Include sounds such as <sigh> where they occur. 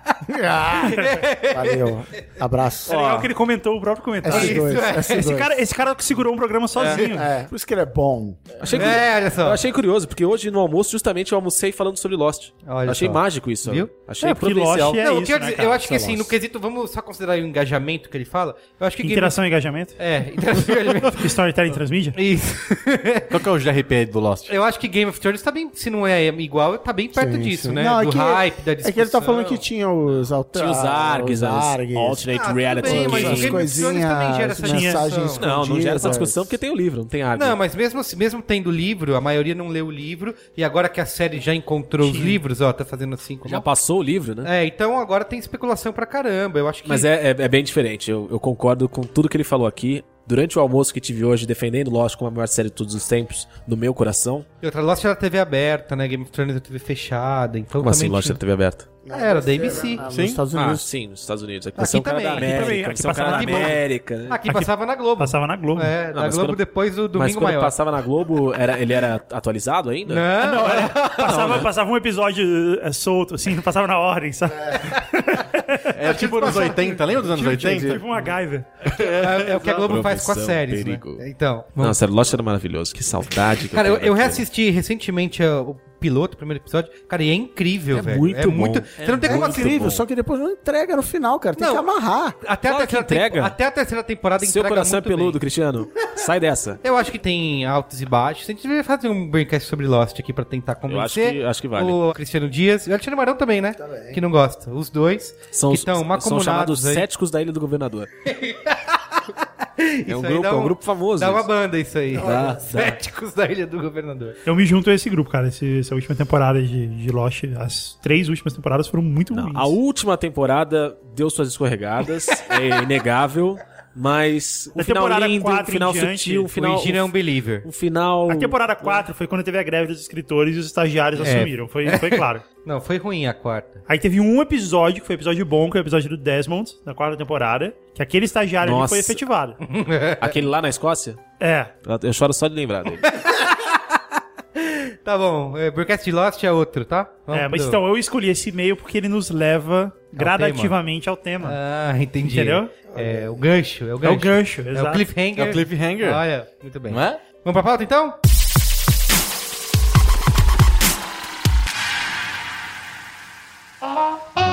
Valeu. Abraço. É legal que ele comentou o próprio comentário. S2, S2. Esse cara, esse cara segurou um programa sozinho. É, por isso que ele é bom. Achei que... É, olha Eu só. achei curioso, porque hoje no almoço, justamente, eu almocei falando sobre Lost. Olha achei só. mágico isso. Viu? Achei É, porque providencial. Lost é- Não, eu, isso, quero né, dizer, cara? eu acho que assim, no Celos. quesito, vamos só considerar o engajamento que ele fala. Eu acho que. quem- Interação e engajamento. É, interação e engajamento. <laughs> Storytelling transmídia. Isso. <laughs> Qual que é o GRP do Lost? Eu acho que Game of Thrones tá bem, se não é igual, tá bem perto Sim, disso, sim. né? Não, é Do que- hype, da discussão. É que ele tá falando que tinha os altares. Tinha Ah, os ARGs, os as ARGs. alternate Ah, reality. tudo bem, mas as Game of Thrones também gera coisinhas, essa mensagens discussão. Não, não gera essa escondidas. discussão porque tem o livro, não tem água. Não, mas mesmo, assim- mesmo tendo livro, a maioria não leu o livro, e agora que a série já encontrou os livros, ó, tá fazendo assim como. Já passou o livro, né? É, então agora tem especulação pra caramba. Eu acho que. Mas é, é, é bem diferente. Eu, eu concordo com tudo que ele falou aqui. Durante o almoço que tive hoje, defendendo Lost como a maior série de todos os tempos, no meu coração. E outra, Lost era TV aberta, né? Game of Thrones era TV fechada, então. Como assim, também Lost na tinha- TV aberta? É, Era da ABC. Ah, Nos Sim? Estados Ah, Unidos. sim, nos Estados Unidos. Aqui, Aqui você é um cara também, da aqui América. também, aqui você é um cara da passava na Globo. América. né? Aqui passava na Globo. Passava na Globo. É, Não, da mas Globo quando- depois do Mas Domingo quando Maior. passava na Globo, era, ele era atualizado ainda? Não, Passava, passava um episódio eh, solto, assim, não passava na ordem, sabe? É tipo nos 80, lembra dos anos Tipo 80? um MacGyver. é, é o que a Globo faz com as Profissão, séries, perigo. né? Então, vamos- Não, é sério, Lost era maravilhoso. Que saudade. que Cara, eu, tenho eu daquilo. reassisti recentemente uh, o piloto, o primeiro episódio. Cara, e é incrível, É velho. muito é bom. muito. Você não tem É como incrível, incrível. só que depois não entrega no final, cara. Tem Não. que amarrar. Até, a Claro que terceira tempo- entrega. até a terceira temporada Seu entrega coração é muito peludo, bem. Cristiano. Sai dessa. Eu acho que tem altos e baixos. A gente deveria fazer um braincast sobre Lost aqui pra tentar convencer. que- acho que vale. O Cristiano Dias e o Alexandre Marão também, né? Que não gosta. Os dois São, que estão são chamados macomunados aí. céticos da Ilha do Governador. Isso um aí grupo, dá é um grupo famoso Dá uma isso. banda isso aí. Dá, Céticos da Ilha do Governador. Eu me junto a esse grupo, cara. Esse- essa última temporada de, de Lost, as três últimas temporadas foram muito Não, ruins. a última temporada deu suas escorregadas, é inegável, mas um Da final temporada lindo, um quatro em final diante, sutil, um o final... Egino é um Um, believer. um final... A temporada 4 foi quando teve a greve dos escritores e os estagiários É. assumiram, foi, foi claro. Não, foi ruim a quarta. Aí teve um episódio, que foi um episódio bom, que foi o episódio do Desmond, na quarta temporada, que aquele estagiário ali Nossa. foi efetivado. Aquele lá na Escócia? É, Eu choro só de lembrar dele. Tá bom, é, Broadcast de Lost é outro, tá? Vamos é, mas pro- É então eu escolhi esse e-mail porque ele nos leva gradativamente ao tema. Ah, entendi. Entendeu? É o gancho, é o É, gancho. o gancho, É o exato. cliffhanger. É o cliffhanger. Olha, muito bem. Não é? Vamos pra pauta então?